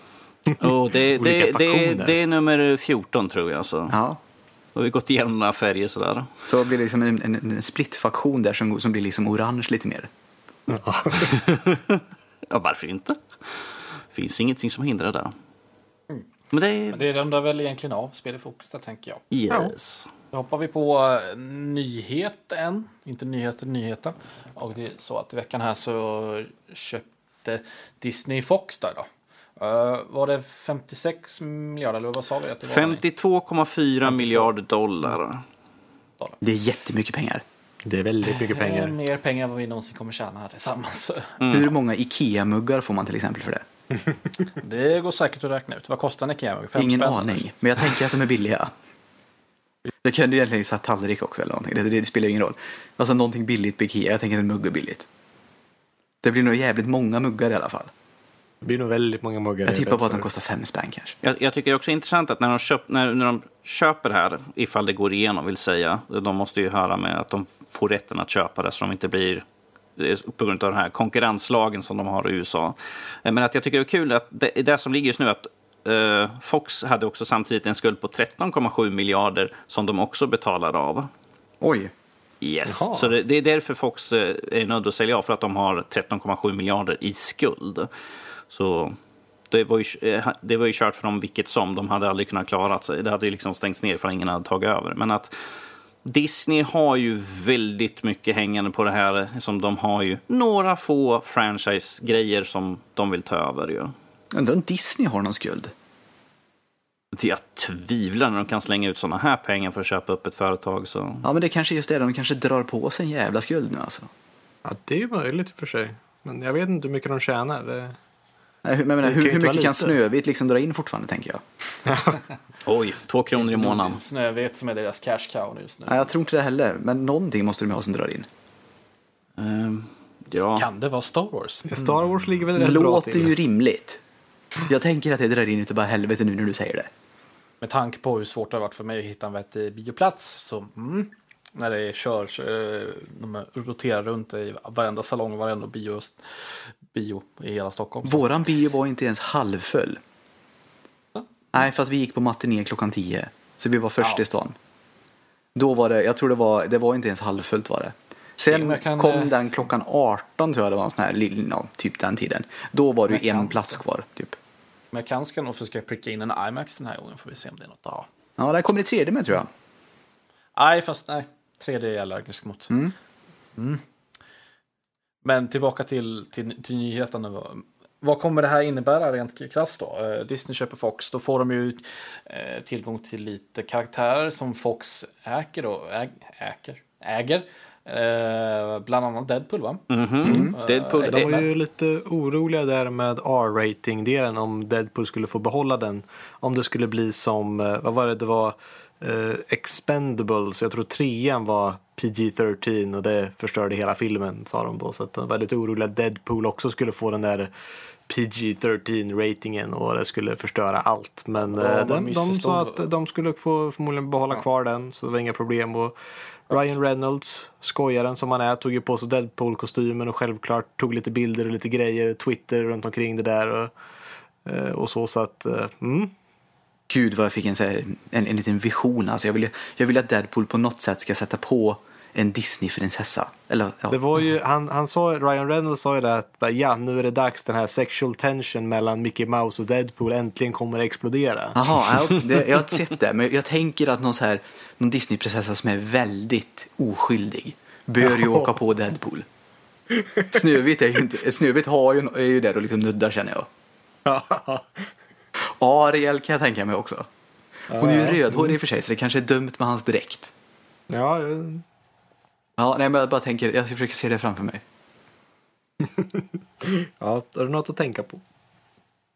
Och det, Olika det, det, faktioner. det är nummer 14 tror jag. Så. Ja. Då har vi gått igenom några färger sådär. Så blir det liksom en, en, en splitfaktion där som, som blir liksom orange lite mer. Ja, varför inte? Finns ingenting som hindrar det. Men det är... Men det rundar väl egentligen av spel i fokus där tänker jag. Yes. Då hoppar vi på eh, nyheten, inte nyheter, nyheten. Och det är så att i veckan här så köpte Disney Fox där då. Uh, var det 56 miljarder eller vad sa vi att det var? 52,4 miljarder dollar. Det är jättemycket pengar. Det är väldigt mycket pengar. mer pengar än vad vi någonsin kommer tjäna här tillsammans. Hur många Ikea-muggar får man till exempel för det? Det går säkert att räkna ut. Vad kostar en Ikea? Fem Ingen spänn? aning, men jag tänker att de är billiga. Jag kunde egentligen sagt tallrik också eller någonting. Det, det spelar ju ingen roll. Alltså någonting billigt på Ikea. Jag tänker att en mugg är billigt. Det blir nog jävligt många muggar i alla fall. Det blir nog väldigt många muggar. Jag tippar på att de kostar fem spänn kanske. Jag, jag tycker det är också intressant att när de, köp, när, när de köper det här, ifall det går igenom vill säga, de måste ju höra med att de får rätten att köpa det så de inte blir det på grund av den här konkurrenslagen som de har i USA. Eh, Men att jag tycker det är kul att det, det som ligger just nu att eh, Fox hade också samtidigt en skuld på 13,7 miljarder som de också betalar av. Oj, Yes. Jaha. Så det, det är därför Fox eh, är nödd att sälja av, för att de har 13,7 miljarder i skuld. Så det var, ju, eh, det var ju kört för dem vilket som. De hade aldrig kunnat klara sig. Det hade ju liksom stängts ner för ingen hade tagit över. Men att Disney har ju väldigt mycket hängande på det här. Som de har ju några få franchise-grejer som de vill ta över. Ju. undrar om Disney har någon skuld? Jag tvivlar när de kan slänga ut sådana här pengar för att köpa upp ett företag. Så. Ja, men det kanske är just det. De kanske drar på sig en jävla skuld nu alltså. Ja, det är ju möjligt i och för sig. Men jag vet inte hur mycket de tjänar. Det... Nej, Men, menar, hur, hur mycket kan. Snövit liksom dra in fortfarande tänker jag? Oj, två kronor i månaden. Snövit som är deras cash cow just nu. Nej, jag tror inte det heller. Men någonting måste de ha som drar in. Ehm, ja. Kan det vara Star Wars? Star Wars ligger väl rätt bra Låter till. ju rimligt. Jag tänker att det drar in utav bara helvete nu när du säger det. Med tanke på hur svårt det har varit för mig att hitta en vettig bioplats. Så mm, när det körs, eh, de roterar runt i varenda salong, varenda bio, bio i hela Stockholm. Våran bio var inte ens halvfull. Nej, fast vi gick på matiné klockan 10. Så vi var först Ja. i stan. Då var det, jag tror det var, det var inte ens halvfullt var det. Sen kan, kom eh, den klockan 18 tror jag det var en sån här, ja, typ den tiden. Då var det ju en plats så. kvar, typ. Men jag kan ska nog försöka pricka in en IMAX den här gången får vi se om det är något att ha. Ja, där kommer det tredje med tror jag. Nej, fast nej. 3D är jag allergisk mot. Mm. Mm. Men tillbaka till, till, till nyheten. nu. Vad kommer det här innebära rent krasst då? Eh, Disney köper Fox, då får de ju eh, tillgång till lite karaktärer som Fox äger då, äg, äger, äger. Eh, bland annat Deadpool va? Mhm. Deadpool, Eh, De det, var ju lite oroliga där med R-rating-delen om Deadpool skulle få behålla den. Om det skulle bli som, eh, vad var det, det var eh, Expendables, jag tror trean var PG-13 och det förstörde hela filmen sa de då. Så att de var lite oroliga att Deadpool också skulle få den där PG-13-ratingen och det skulle förstöra allt. Men Ja, eh, den, de sa att de skulle få förmodligen behålla kvar den så det var inga problem. Och Ryan Reynolds, skojaren som han är, tog ju på sig Deadpool-kostymen och självklart tog lite bilder och lite grejer, Twitter runt omkring det där och, eh, och så. Så att, eh, mm. Gud vad jag fick en, en, en liten vision. Alltså jag, vill, jag vill att Deadpool på något sätt ska sätta på en Disney-prinsessa. Eller, ja. Det var ju, han, han sa, Ryan Reynolds sa ju det att ja, nu är det dags, den här sexual tension mellan Mickey Mouse och Deadpool äntligen kommer att explodera. Jaha, ja, det, jag har sett det. Men jag tänker att någon, så här, någon Disney-prinsessa som är väldigt oskyldig bör ju åka på Deadpool. Snövit, är ju inte, Snövit har ju, är ju där och liksom nuddar känner jag. Ariel kan jag tänka mig också. Hon är ju rödhårig i och för sig så det kanske är dumt med hans dräkt. ja, Ja, nej, men jag bara tänker, jag försöker se det framför mig. ja, är det något att tänka på.